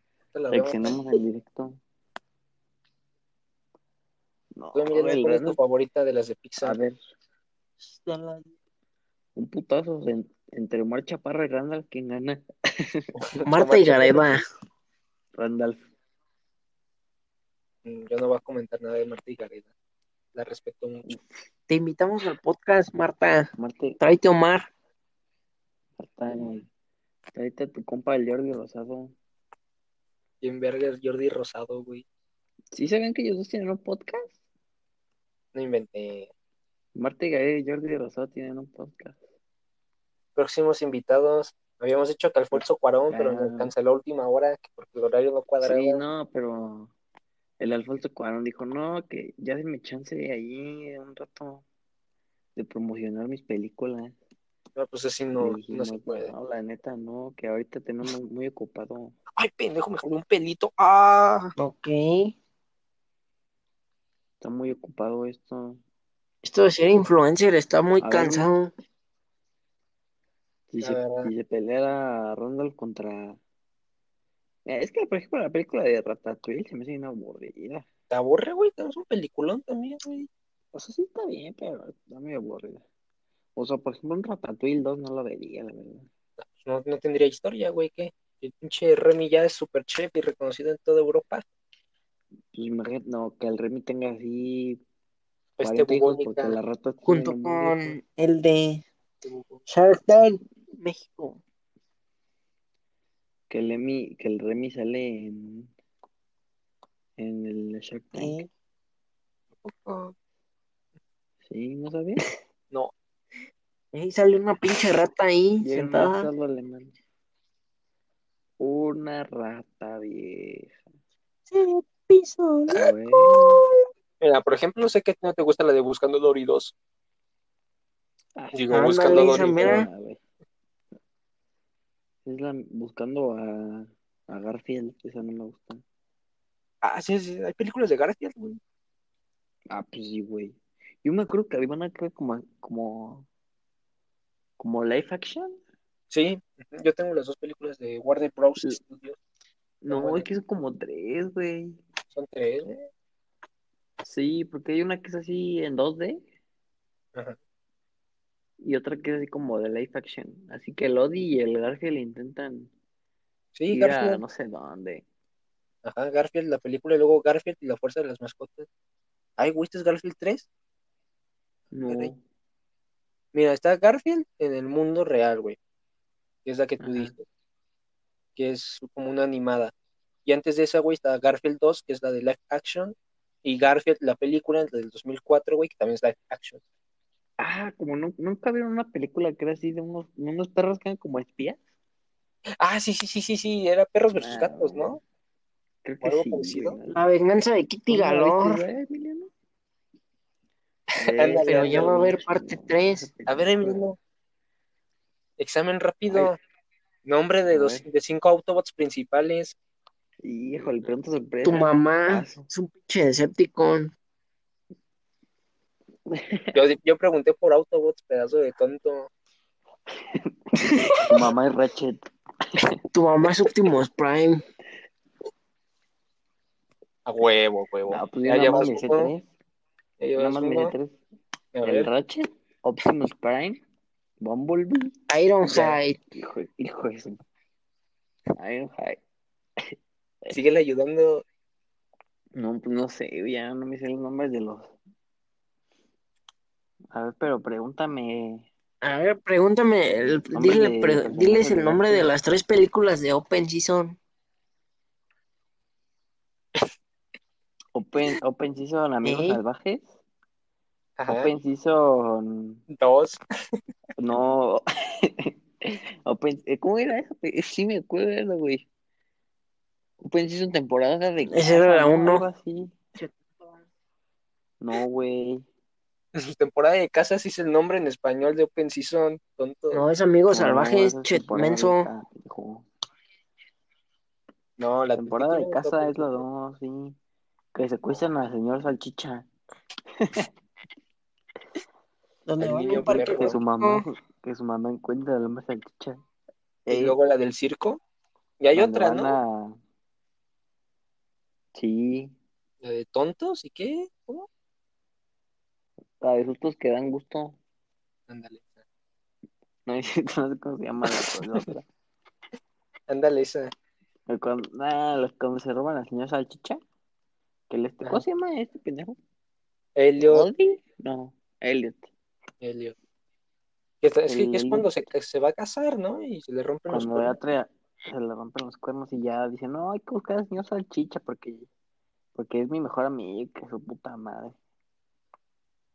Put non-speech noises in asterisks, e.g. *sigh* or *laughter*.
reaccionamos en directo. No, ¿cuál es tu favorita de las de a Pixar? ver, un putazo en- entre Omar Chaparro y Randall, ¿quién gana? Marta y Gareda. Randall. Mm, Yo no voy a comentar nada de Marta y Gareda. La respeto mucho. Te invitamos al podcast, Marta. Marta, Tráete a Omar. Marta, ahorita tu compa el Jordi Rosado. Jim Berger, Jordi Rosado, güey. ¿Sí saben que ellos dos tienen un podcast? No inventé. Marta y Gael y Jordi Rosado tienen un podcast. Próximos invitados. Habíamos dicho que Alfonso Cuarón, pero Ah. nos canceló a última hora que porque el horario no cuadraba. Sí, no, pero el Alfonso Cuarón dijo, no, que ya me chance ahí un rato de promocionar mis películas. No, pues así no, no se puede. no, la neta, no, que ahorita tenemos muy ocupado. Ay, pendejo, me jaló un pelito. Ah, Ok. Está muy ocupado esto. Esto de ser influencer está muy A ver, cansado. Si se, si se peleara Randall contra... Es que, por ejemplo, la película de Ratatouille se me hace bien aburrida. te aburre, güey. Tenemos un peliculón también, güey. O sea, sí está bien, pero está muy aburrida. O sea, por ejemplo, un Ratatouille 2 no lo vería, la verdad. No, no tendría historia, güey. ¿Qué? El pinche Remy ya es super chef y reconocido en toda Europa. Pues imagínate, no, que el Remy tenga así Este 40 hijos porque bubónica. la rata tiene Junto con el de. Shark Tank México. Que el Remy, que el Remy sale en, en el Shark Tank. Sí, ¿no sabía? *laughs* No, Ahí sale una pinche rata ahí Bien, sentada. Una rata vieja. Se pisó la Mira, por ejemplo, sé que no te gusta la de Buscando Dory 2. ah, Digo, Buscando esa Dory. mera. buena, güey. Es la buscando a, a Garfield, esa no me gusta. Ah, sí, sí, hay películas de Garfield, güey. Ah, pues sí, güey. Yo me acuerdo que iban a crear como, como, como live action. Sí, yo tengo las dos películas de Warner Bros. Sí. Studios. No, bueno. es que son como tres, güey. Son tres, güey. Sí, porque hay una que es así en 2D Ajá. Y otra que es así como de live action. Así que el y el Garfield intentan Sí, ir a Garfield. no sé dónde. Ajá, Garfield, la película, y luego Garfield y la fuerza de las mascotas. Ay, güey, ¿este es Garfield 3? No. Caray. Mira, está Garfield en el mundo real, güey. Que es la que tú Ajá. dijiste. Que es como una animada. Y antes de esa, güey, está Garfield 2, que es la de live action. Y Garfield, la película, la del 2004, güey, que también es live action. Ah, como no, nunca vieron una película que era así de unos, unos perros que eran como espías. Ah, sí, sí, sí, sí, sí, era perros versus Ah, gatos, ¿no? Creo ¿O que algo sí, parecido? güey. La venganza de Kitty ¿No la viste, Galore. güey, Emiliano? Ándale, Pero ya va a haber parte película, 3. esa A ver. Emiliano. Examen rápido. Nombre de, dos, de cinco Autobots principales. Híjole, pronto sorpresa. Tu mamá es un pinche Decepticon. Yo, *laughs* yo pregunté por Autobots, pedazo de tonto. Tu mamá es Ratchet. *laughs* Tu mamá es Optimus Prime. A huevo, huevo. No, pues yo ya llevas uno. tres. Ya llevas uno. tres. El. Ratchet, Optimus Prime, Bumblebee. Ironhide. Hijo, hijo de su. Ironhide. Síguele ayudando. No, pues no sé, ya no me sé los nombres de los. A ver, pero pregúntame. A ver, pregúntame. el- dile- de pre- personajes diles el de nombre de las tres películas de Open Season. Open, Open Season Amigos ¿Eh? Salvajes. Ajá. Open Season. Dos. *laughs* No. *laughs* Open... eh, ¿Cómo era eso? Sí, me acuerdo, güey. Open Season temporada de. Ese era la uno. Algo así. No, güey. Su temporada de casa sí es el nombre en español de Open Season, tonto. No, es Amigos No, Salvajes, esa es chet, temporada de menso. ca- pendejo. No, la temporada de casa es la Season. 2, sí. Que secuestran al señor Salchicha. *laughs* Donde El a niño un parque. Que su mamá, que su mamá encuentra al hombre salchicha. Y luego la del circo. Y hay otra, ¿no? a- Sí, La de tontos y qué. ¿Cómo? La de sustos que dan gusto. Ándale. No, *laughs* no sé cómo se llama la, la otra. Ándale esa. Que Cuando, ah, los- cuando se roban al señor salchicha. Que les, ¿Cómo se llama este pendejo? Elliot. No, Elliot. Elliot. Que es que, El que es cuando se, se va a casar, ¿no? Y se le rompen los Cuando ya cuernos. trae, se le rompen los cuernos y ya dicen, no, hay que buscar al señor salchicha porque, porque es mi mejor amigo, que su puta madre.